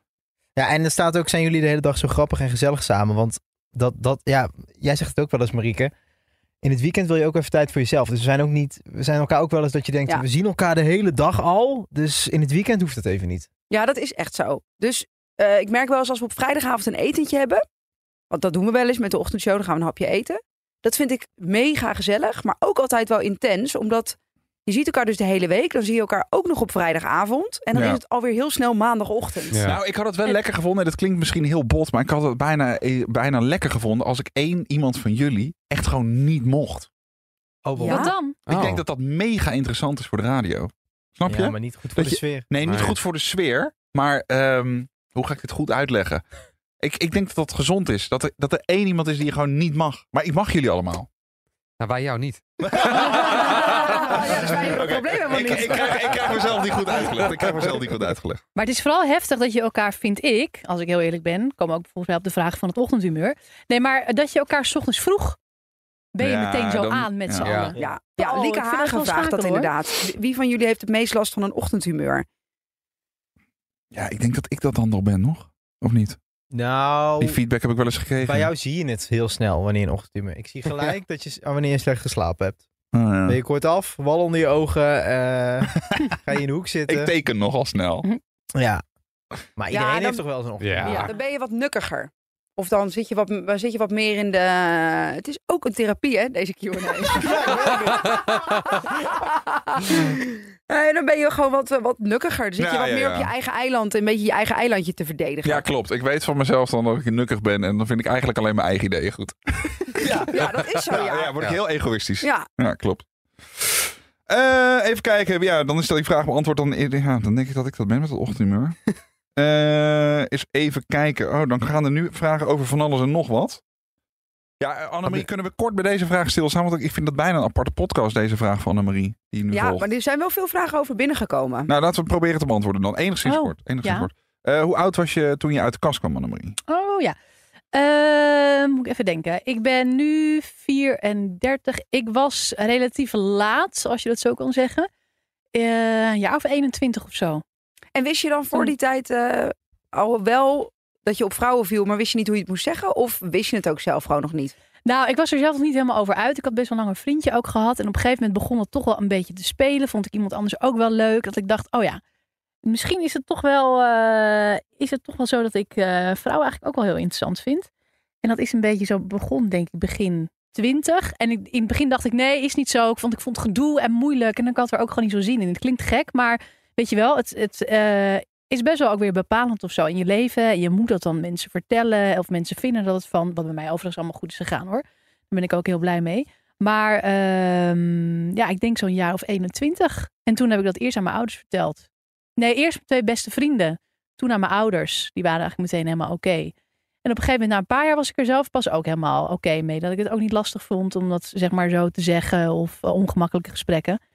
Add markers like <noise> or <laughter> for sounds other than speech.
Ja, en er staat ook, zijn jullie de hele dag zo grappig en gezellig samen? Want dat, dat ja, jij zegt het ook wel eens, Marieke. In het weekend wil je ook even tijd voor jezelf. Dus we zijn ook niet, we zijn elkaar ook wel eens dat je denkt, Ja. we zien elkaar de hele dag al. Dus in het weekend hoeft het even niet. Ja, dat is echt zo. Dus eh, ik merk wel eens als we op vrijdagavond een etentje hebben. Want dat doen we wel eens met de ochtendshow. Dan gaan we een hapje eten. Dat vind ik mega gezellig, maar ook altijd wel intens. Omdat je ziet elkaar dus de hele week. Dan zie je elkaar ook nog op vrijdagavond. En dan Ja. is het alweer heel snel maandagochtend. Ja. Nou, ik had het wel En- lekker gevonden. En dat klinkt misschien heel bot, maar ik had het bijna, eh, bijna lekker gevonden als ik één iemand van jullie echt gewoon niet mocht. Oh, wow. Ja? Wat dan? Ik denk dat dat mega interessant is voor de radio. Snap je? Ja, maar niet goed voor Dat de sfeer. Nee, niet Nee. goed voor de sfeer, maar ehm, hoe ga ik dit goed uitleggen? Ik, ik denk dat dat gezond is. Dat er, dat er één iemand is die je gewoon niet mag. Maar ik mag jullie allemaal. <laughs> <laughs> Nou, wij jou niet. Ja, dat is mijn Oké. probleem helemaal Ik, niet. ik, krijg, ik krijg mezelf niet goed uitgelegd. Ik krijg mezelf niet goed uitgelegd. Maar het is vooral heftig dat je elkaar, vind ik, als ik heel eerlijk ben, kom ook volgens mij op de vraag van het ochtendhumeur. Nee, maar dat je elkaar 's ochtends vroeg ben je Ja, meteen zo dan- aan met z'n ja. allen. Ja, ja Oh, Lieke ik vind dat Hagen wel vraagt dat schakel, hoor. inderdaad. Wie- Wie van jullie heeft het meest last van een ochtendhumeur? Ja, ik denk dat ik dat dan nog ben, nog? Of niet? Die Nou, feedback heb ik wel eens gekregen. bij jou zie je het heel snel wanneer een ochtendhumeur. Ik zie gelijk dat je, s- wanneer je slecht geslapen hebt. Ah, ja. Ben je kort af, wal onder je ogen, eh, ga je in de hoek zitten. Ik teken nogal snel. Ja. Maar Ja, iedereen dan- heeft toch wel zo'n ochtend. Ja. Ja. Dan ben je wat nukkiger. Of dan zit je wat, dan zit je wat meer in de... Het is ook een therapie, hè, deze Q&A. <laughs> Eh, dan ben je gewoon wat, wat nukkiger. Dan zit Ja, je wat ja, meer ja. op je eigen eiland. en Een beetje je eigen eilandje te verdedigen. Ja, klopt. Ik weet van mezelf dan dat ik nukkig ben. En dan vind ik eigenlijk alleen mijn eigen ideeën goed. <laughs> Ja, dat is zo, Oh, ja. Ja, word ik heel egoïstisch. ja. Ja, klopt. Eh, even kijken. Ja, dan stel ik vraag beantwoord. Dan, ja, dan denk ik dat ik dat ben met het ochtendhumeur. Eh eens even kijken. Oh, dan gaan er nu vragen over van alles en nog wat. Ja, eh, Annemarie, kunnen we kort bij deze vraag stilstaan? Want ik vind dat bijna een aparte podcast, deze vraag van Annemarie. Die nu volgt. maar er zijn wel veel vragen over binnengekomen. Nou, laten we proberen te beantwoorden dan. Enigszins Oh, kort. Enigszins ja. kort. Eh, hoe oud was je toen je uit de kast kwam, Annemarie? Oh ja. Ehm, moet ik even denken. Ik ben nu 34. Ik was relatief laat, als je dat zo kan zeggen. Eh ja, of 21 of zo. En wist je dan Oh. voor die tijd eh, al wel dat je op vrouwen viel, maar wist je niet hoe je het moest zeggen? Of wist je het ook zelf gewoon nog niet? Nou, ik was er zelf nog niet helemaal over uit. Ik had best wel lang een vriendje ook gehad. En op een gegeven moment begon het toch wel een beetje te spelen. Vond ik iemand anders ook wel leuk. Dat ik dacht, oh ja, misschien is het toch wel, eh, is het toch wel zo dat ik eh, vrouwen eigenlijk ook wel heel interessant vind. En dat is een beetje zo begon, denk ik, begin twintig. En ik, in het begin dacht ik, nee, is niet zo. Ik vond, ik vond het gedoe en moeilijk. En ik had er ook gewoon niet zo zin in. Het klinkt gek, maar weet je wel, het, het eh, is best wel ook weer bepalend of zo in je leven. En je moet dat dan mensen vertellen. Of mensen vinden dat het van, wat bij mij overigens allemaal goed is gegaan hoor. Daar ben ik ook heel blij mee. Maar ehm, ja, ik denk zo'n jaar of 21. En toen heb ik dat eerst aan mijn ouders verteld. Nee, eerst mijn twee beste vrienden. Toen aan mijn ouders. Die waren eigenlijk meteen helemaal oké. En op een gegeven moment, na een paar jaar, was ik er zelf pas ook helemaal oké mee. Dat ik het ook niet lastig vond om dat zeg maar zo te zeggen. Of eh, ongemakkelijke gesprekken.